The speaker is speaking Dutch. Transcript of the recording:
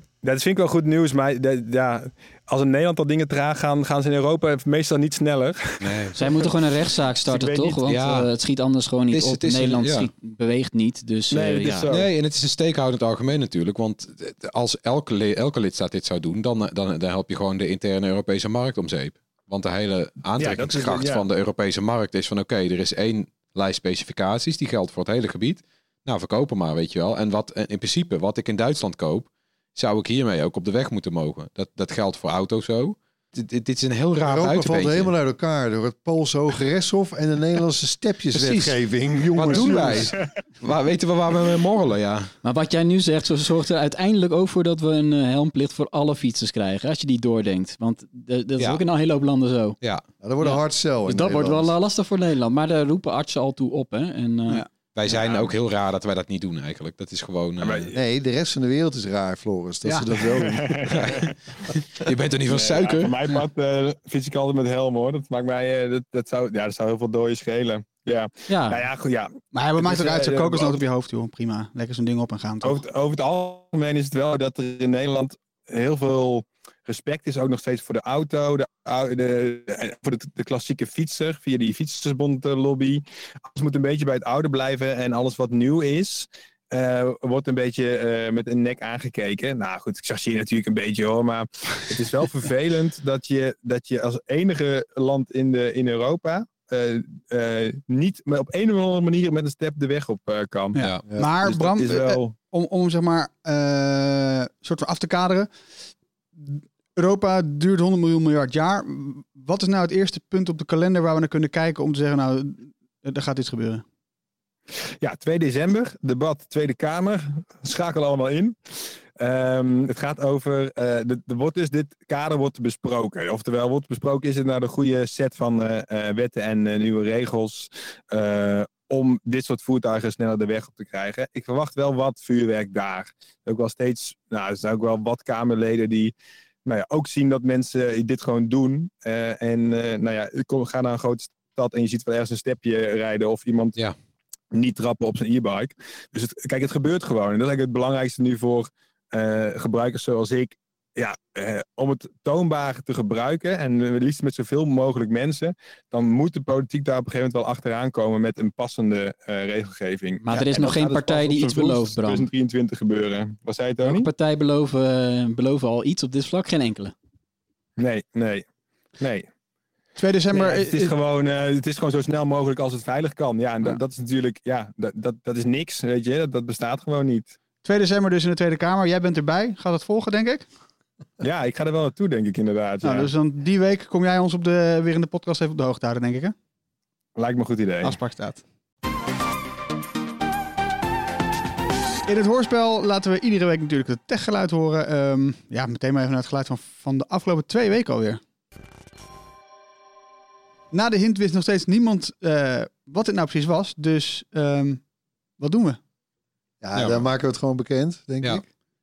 Dat vind ik wel goed nieuws. Maar de- ja, als in Nederland al dingen traag gaan, gaan ze in Europa meestal niet sneller. Nee. Zij moeten gewoon een rechtszaak starten, Dus weet toch? niet- Want ja. eh, het schiet anders gewoon niet is- op. het is een- Nederland ja. schiet, beweegt niet. Dus Nee, eh, dat ja. Nee, en het is een steekhoudend algemeen natuurlijk. Want eh, als elke, elke lidstaat dit zou doen, dan, dan, dan help je gewoon de interne Europese markt om zeep. Want de hele aantrekkingskracht ja. van de Europese markt is van oké, er is één lijst specificaties, die geldt voor het hele gebied. Nou, verkopen maar, weet je wel. En wat en in principe, wat ik in Duitsland koop, zou ik hiermee ook op de weg moeten mogen. Dat, dat geldt voor auto's zo. Dit, dit, dit is een heel raar Europa valt helemaal uit elkaar door het Poolse Hoge Rechtshof en de Nederlandse stepjeswetgeving. Jongens, Wat doen wij? waar, weten we waar we mee morrelen, ja. Maar wat jij nu zegt, zo zorgt er uiteindelijk ook voor dat we een eh, helmplicht voor alle fietsers krijgen. Als je die doordenkt. Want dat is Ja. ook in een hele hoop landen zo. ja. Nou, dat wordt een Ja. hard sell Dus dat wordt wel eh, lastig voor Nederland. Maar daar roepen artsen al toe op. Hè? En, eh, Ja. Wij zijn Ja. ook heel raar dat wij dat niet doen eigenlijk. Dat is gewoon... eh, Nee, de rest van de wereld is raar, Floris. Dat Ja. ze dat wel doen. je bent er niet van Nee, suiker? ja, voor mij part eh fiets ik altijd met helm hoor. Dat maakt mij, eh, dat, dat, zou, ja, dat zou heel veel dooien schelen. Ja, ja. nou ja, goed, ja. Maar wat maakt ook uit, zo'n kokosnoot over- op je hoofd, joh. Prima. Lekker zo'n ding op en gaan, toch? Over het, over het algemeen is het wel dat er in Nederland heel veel respect is, ook nog steeds voor de auto, de, de, voor de, de klassieke fietser, via die fietsersbond lobby. Alles moet een beetje bij het oude blijven en alles wat nieuw is, eh, wordt een beetje eh, met een nek aangekeken. Nou goed, ik chargeer natuurlijk een beetje hoor, maar het is wel vervelend dat je, dat je als enige land in, de, in Europa eh, eh, niet maar op een of andere manier met een step de weg op eh, kan. Ja. Maar Dus Bram, wel... om, om zeg maar eh, soort van af te kaderen. Europa duurt 100 miljoen miljard jaar. Wat is nou het eerste punt op de kalender waar we naar kunnen kijken om te zeggen, nou, er gaat iets gebeuren? Ja, 2 december, debat Tweede Kamer. Schakel allemaal in. Ehm, het gaat over, eh de, de wordt dus, dit kader wordt besproken. Oftewel, wordt besproken, is het nou de goede set van eh, eh, wetten en nieuwe regels om dit soort voertuigen sneller de weg op te krijgen. Ik verwacht wel wat vuurwerk daar. Ook wel steeds, nou, er zijn ook wel wat Kamerleden die nou ja, ook zien dat mensen dit gewoon doen. Eh, en eh, nou ja, kom, ga naar een grote stad en je ziet wel ergens een stepje rijden of iemand Ja. niet trappen op zijn e-bike. Dus het, kijk, het gebeurt gewoon. En dat is eigenlijk het belangrijkste nu voor eh, gebruikers zoals ik. Ja, eh, om het toonbaar te gebruiken en het liefst met zoveel mogelijk mensen, dan moet de politiek daar op een gegeven moment wel achteraan komen met een passende eh, regelgeving. Maar Ja, er is nog geen dus partij die iets belooft, Bram. 2023 gebeuren. Wat zei je, Welke partij beloven, beloven al iets op dit vlak? Geen enkele. Nee, nee, nee. 2 december. Nee, het, is gewoon, eh, het is gewoon zo snel mogelijk als het veilig kan. Ja, en dat, Ja. dat is natuurlijk, ja, dat, dat, dat is niks, weet je. Dat, dat bestaat gewoon niet. 2 december dus in de Tweede Kamer. Jij bent erbij. Gaat dat volgen, denk ik? Ja, ik ga er wel naartoe, denk ik inderdaad. Nou, ja. dus dan die week kom jij ons op de, weer in de podcast even op de hoogte houden, denk ik. Hè? Lijkt me een goed idee. Afspraak staat. In het hoorspel laten we iedere week natuurlijk het techgeluid horen. Ehm, ja, meteen maar even naar het geluid van, van de afgelopen twee weken alweer. Na de hint wist nog steeds niemand eh, wat het nou precies was. Dus ehm, wat doen we? Ja, Ja, dan maken we het gewoon bekend, denk Ja. ik.